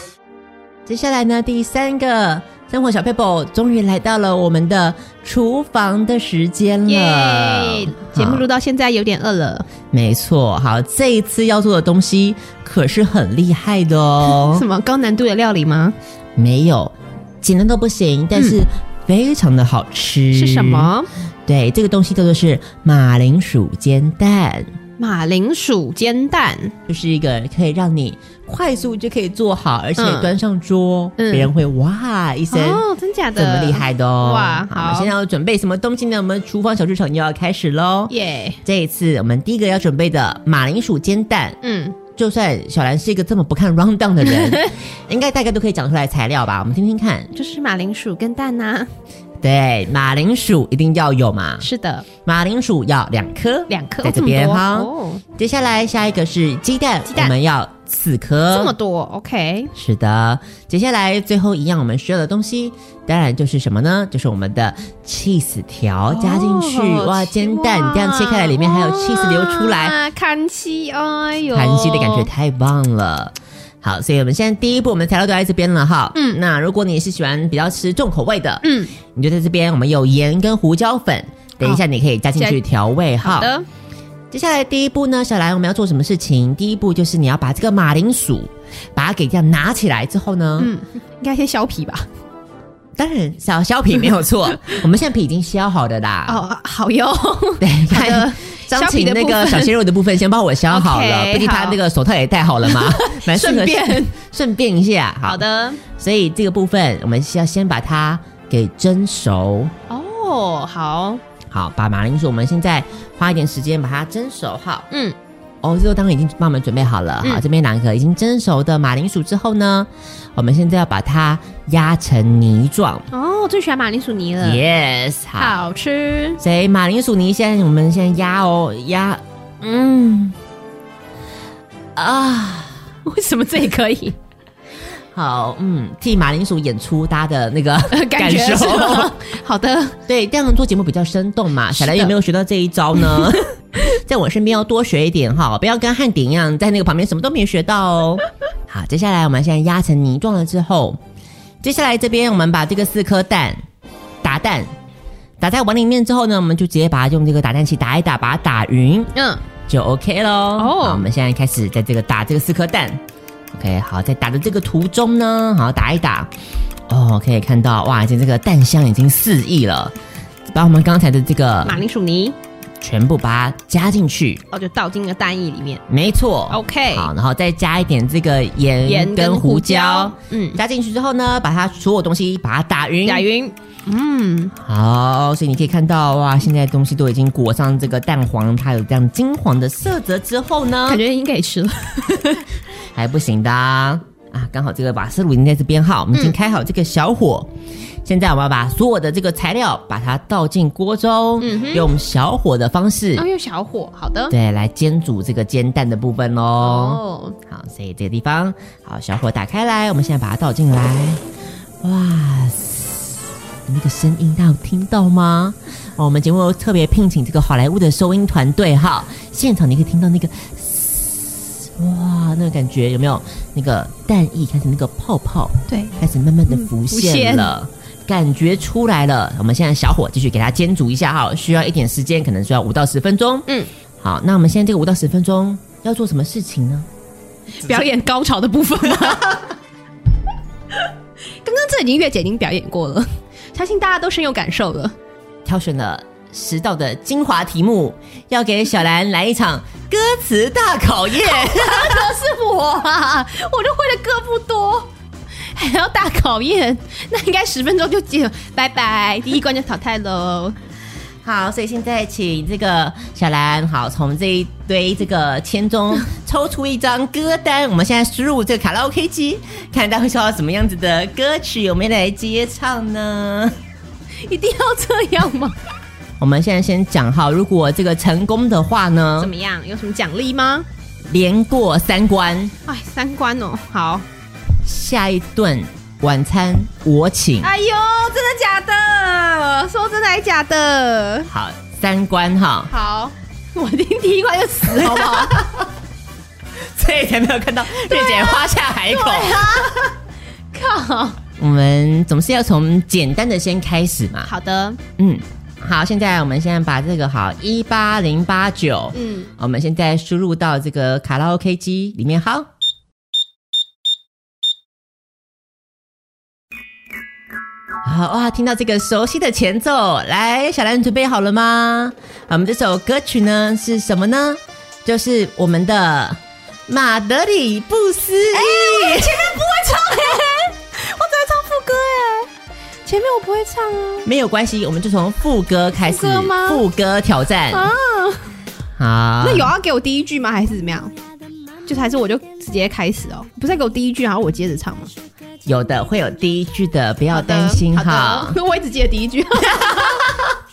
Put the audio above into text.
接下来呢，第三个生活小 paper 终于来到了我们的厨房的时间耶、了。节目好录到现在有点饿了，没错，好，这一次要做的东西可是很厉害的哦 什。么高难度的料理吗？没有，简单到不行，但是非常的好吃。嗯是什？么？对，这个东西叫做是马铃薯煎蛋。马铃薯煎蛋，就是一个可以让你快速就可以做好，而且嗯端上桌，嗯别人会哇一声，哦，真假的？这么厉害的哦！哇我们好现在要准备什么东西呢？我们厨房小剧场又要开始喽。耶！这一次我们第一个要准备的马铃薯煎蛋，嗯，就算小兰是一个这么不看 round down 的人， 应该大概都可以讲出来材料吧？我们听听看。就是马铃薯跟蛋呐、对，马铃薯一定要有嘛，是的，马铃薯要两颗，两颗在哦这边么多哈。哦，接下来下一个是鸡蛋，鸡蛋我们要四颗，这么多，OK，是的，接下来最后一样我们需要的东西，当然就是什么呢？就是我们的 cheese 条加进去，哦哇，煎蛋哇这样切开来，里面还有 cheese 流出来，哇，看西，哎呦，韩系的感觉太棒了。好，所以我们现在第一步，我们材料都在这边了哈。嗯，那如果你是喜欢比较吃重口味的，嗯，你就在这边，我们有盐跟胡椒粉，等一下你可以加进去加调味哈。好的，接下来第一步呢，小兰，我们要做什么事情？第一步就是你要把这个马铃薯，把它给这样拿起来之后呢，嗯，应该先削皮吧？当然小削皮没有 错，我们现在皮已经削好的啦。哦，哦，好哟，对， 看的张削皮琴的那部个分小鲜肉的部分先帮我削好了， OK，毕竟他好那个手套也戴好了 嘛，蛮适合顺便顺便一下。好，的，所以这个部分我们是要先把它给蒸熟。哦，好，好，把马铃薯，我们现在花一点时间把它蒸熟好。嗯，哦，这个当然已经帮我们准备好了。好，嗯这边两个已经蒸熟的马铃薯之后呢，我们现在要把它压成泥状。哦，我最喜欢马铃薯泥了， Yes，好。嗯好吃， 所以马铃薯泥现在我们先压哦，压，嗯，啊，为什么这也可 以？好，嗯，替马铃薯演出大家的那个 感觉受是。吗？ 好的，对，这样做节目比较生动嘛。小的兰有没有学到这一招呢？在我身边要多学一点哈，不要跟汉典一样在那个旁边什么都没学到哦。好，接下来我们现在压成泥状了之后，接下来这边我们把这个四颗蛋打蛋打在碗里面之后呢，我们就直接把它用这个打蛋器打一打，把它打匀嗯，就 OK 喽。哦好我们现在开始在这个打这个四颗蛋。OK，好，在打的这个途中呢，好打一打，哦，可以看到哇，已经这个蛋香已经四溢了，把我们刚才的这个马铃薯泥，全部把它加进去，哦，就倒进了蛋液里面没错。 ，OK，好，然后再加一点这个盐盐跟跟胡胡椒椒，嗯加进去之后呢，把它所有东西把它打匀，贾云，嗯，好，所以你可以看到哇，现在东西都已经裹上这个蛋黄，它有这样金黄的色泽之后呢，感觉应该可以吃了，还不行的啊！啊刚好这个瓦斯炉已经在这边哈，我们已经开好这个小火，现在我们要把所有的这个材料把它倒进锅中，嗯哼用小火的方式，哦，用小火，好的。对，来煎煮这个煎蛋的部分喽。哦，好，所以这个地方，好，小火打开来，我们现在把它倒进来。哇塞，那个声音大家有听到吗？哦，我们节目有特别聘请这个好莱坞的收音团队哈，现场你可以听到那个嘶，哇，那个感觉有没有？那个蛋液开始那个泡泡，对，开始慢慢的嗯浮浮现现了。感觉出来了，我们现在小火继续给它煎煮一下哈，需要一点时间，可能需要五到十分钟。嗯，好，那我们现在这个五到十分钟要做什么事情呢？表演高潮的部分吗？ 刚刚这已经月姐已经表演过了， 相信大家都深有感受了。挑选了十道的精华题目，要给小兰来一场歌词大考 验。是我啊，我就会的歌不多，还要大考验，那应该十分钟就解，拜拜，哦第一关就淘汰喽。好，所以现在请这个小兰，好，从这一堆这个签中抽出一张歌单，我们现在输入这个卡拉 OK 机，看大家会抽到什么样子的歌曲，有没有来接唱呢？一定要这样吗？我们现在先讲哈，如果这个成功的话呢怎，么样？有什么奖励吗？连过三关，哎，三关哦，好。下一顿晚餐我请。哎呦，真的假的？说真的还假的？好，三关哈，好，我听第一关就死了，好不好？ 所以才没有看到瑞姐花下海口。 靠，我们总是要从简单的先开始嘛。 好的，嗯，好，现在我们现在把这个好一八零八九，嗯，我们现在输入到这个卡拉 OK 机里面。好，好哇，听到这个熟悉的前奏，来，小兰你准备好了吗？我们这首歌曲呢是什么呢？就是我们的马德里不思哎议。前面我不会唱啊，没有关系，我们就从副歌开始。副歌吗副歌挑战啊！好，那有要给我第一句吗？还是怎么样？就是还是我就直接开始哦，不是要给我第一句，然后我接着唱吗？有的会有第一句的，不要好的担心好哈。的 我也只记得第一句。